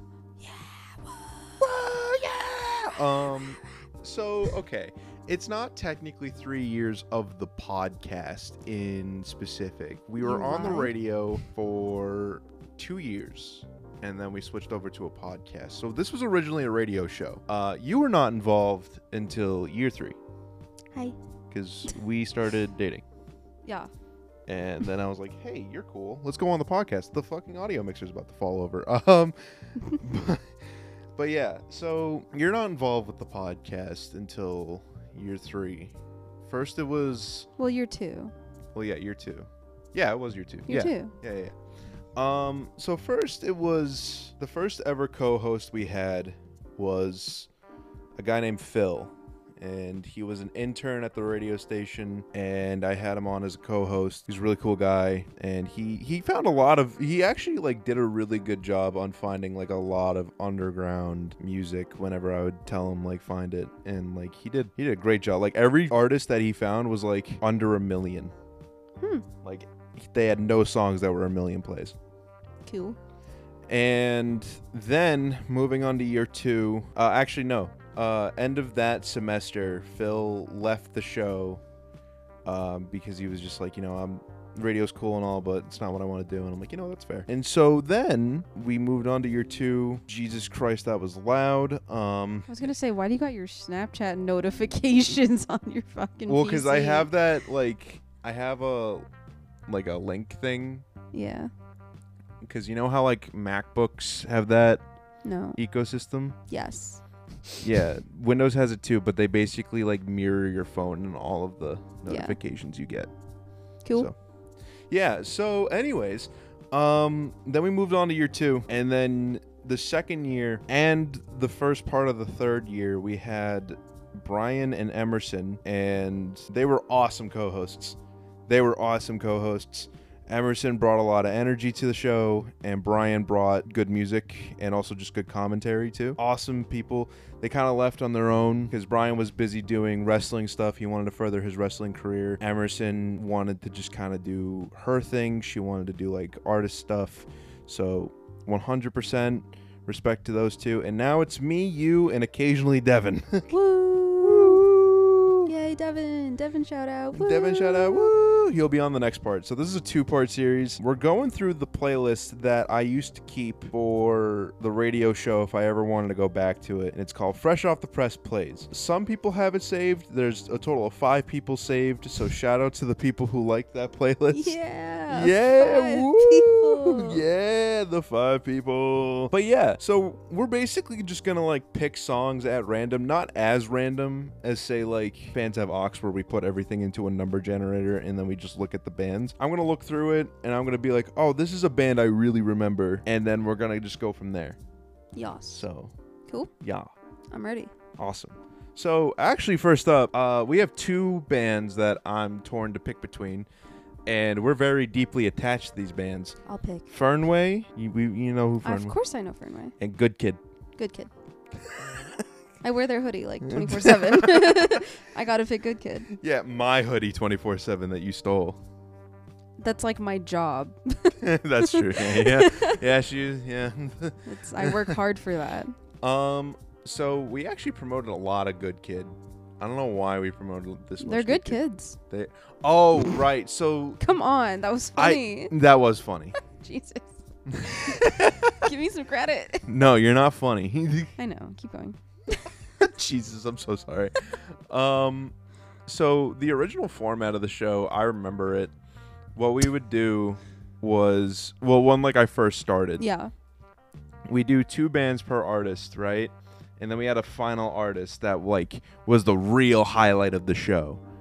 Yeah. yeah. Um, so, okay. It's not technically three years of the podcast in specific. We were on the radio for two years and then we switched over to a podcast. So this was originally a radio show. Uh, you were not involved until year three Hi. because we started dating. Yeah. And then I was like, "Hey, you're cool. Let's go on the podcast." The fucking audio mixer's about to fall over. Um, but, but yeah, so you're not involved with the podcast until year three. First, it was Well, you're two. well, yeah, year two. Yeah, it was year two. You're yeah. two. Yeah, yeah. yeah. Um, so first it was the first ever co-host we had was a guy named Phil, and he was an intern at the radio station, and I had him on as a co-host. He's a really cool guy, and he he found a lot of he actually like did a really good job on finding like a lot of underground music whenever I would tell him like find it, and like he did he did a great job. Like every artist that he found was like under a million. Hmm. Like they had no songs that were a million plays. Cool. And then moving on to year two, uh, actually no, uh, end of that semester, Phil left the show um, because he was just like, you know, I'm radio's cool and all, but it's not what I want to do. And I'm like, you know, that's fair. And so then we moved on to year two. Jesus Christ, that was loud. Um, I was gonna say, why do you got your Snapchat notifications on your fucking? well, because I have that like I have a like a link thing Yeah. because you know how like MacBooks have that No. ecosystem. Yes. Yeah, Windows has it too, but they basically like mirror your phone and all of the notifications you get. Cool. So, yeah. So, anyways, um, then we moved on to year two, and then the second year and the first part of the third year, we had Brian and Emerson, and they were awesome co-hosts. They were awesome co-hosts. Emerson brought a lot of energy to the show, and Brian brought good music and also just good commentary too. Awesome people. They kind of left on their own because Brian was busy doing wrestling stuff. He wanted to further his wrestling career. Emerson wanted to just kind of do her thing. She wanted to do like artist stuff. So 100% respect to those two. And now it's me, you, and occasionally Devin. Woo! Yay, Devin! Devin, shout out! Devin, shout out. Woo! Woo! He'll be on the next part. So this is a two-part series. We're going through the playlist that I used to keep for the radio show if I ever wanted to go back to it. And it's called Fresh Off the Press Plays. Some people have it saved. There's a total of five people saved. So shout out to the people who like that playlist. Yeah. Yeah, five woo! people. Yeah, the five people. But yeah, so we're basically just gonna like pick songs at random, not as random as say like Fans have Ox, where we put everything into a number generator and then we just look at the bands. I'm gonna look through it and I'm gonna be like, oh, this is a band I really remember, and then we're gonna just go from there. Yas. So Cool. yeah. I'm ready. Awesome. So actually, first up, uh, we have two bands that I'm torn to pick between, and we're very deeply attached to these bands. I'll pick. Fernway, you, we, you know who Fernway. Of course, I know Fernway. and Good Kid. Good kid. I wear their hoodie like 24 7. I gotta pick good kid. Yeah, my hoodie 24 seven that you stole. That's like my job. That's true. Yeah, yeah, yeah. She, yeah. It's, I work hard for that. um. So we actually promoted a lot of Good Kid. I don't know why we promoted this. They're good Kid. kids. They. Oh right. So Come on, that was funny. that was funny. Jesus. Give me some credit. no, you're not funny. I know. Keep going. Jesus, I'm so sorry. um, so the original format of the show, I remember it. What we would do was, well, one like I first started. Yeah. We do two bands per artist, right? And then we had a final artist that like was the real highlight of the show,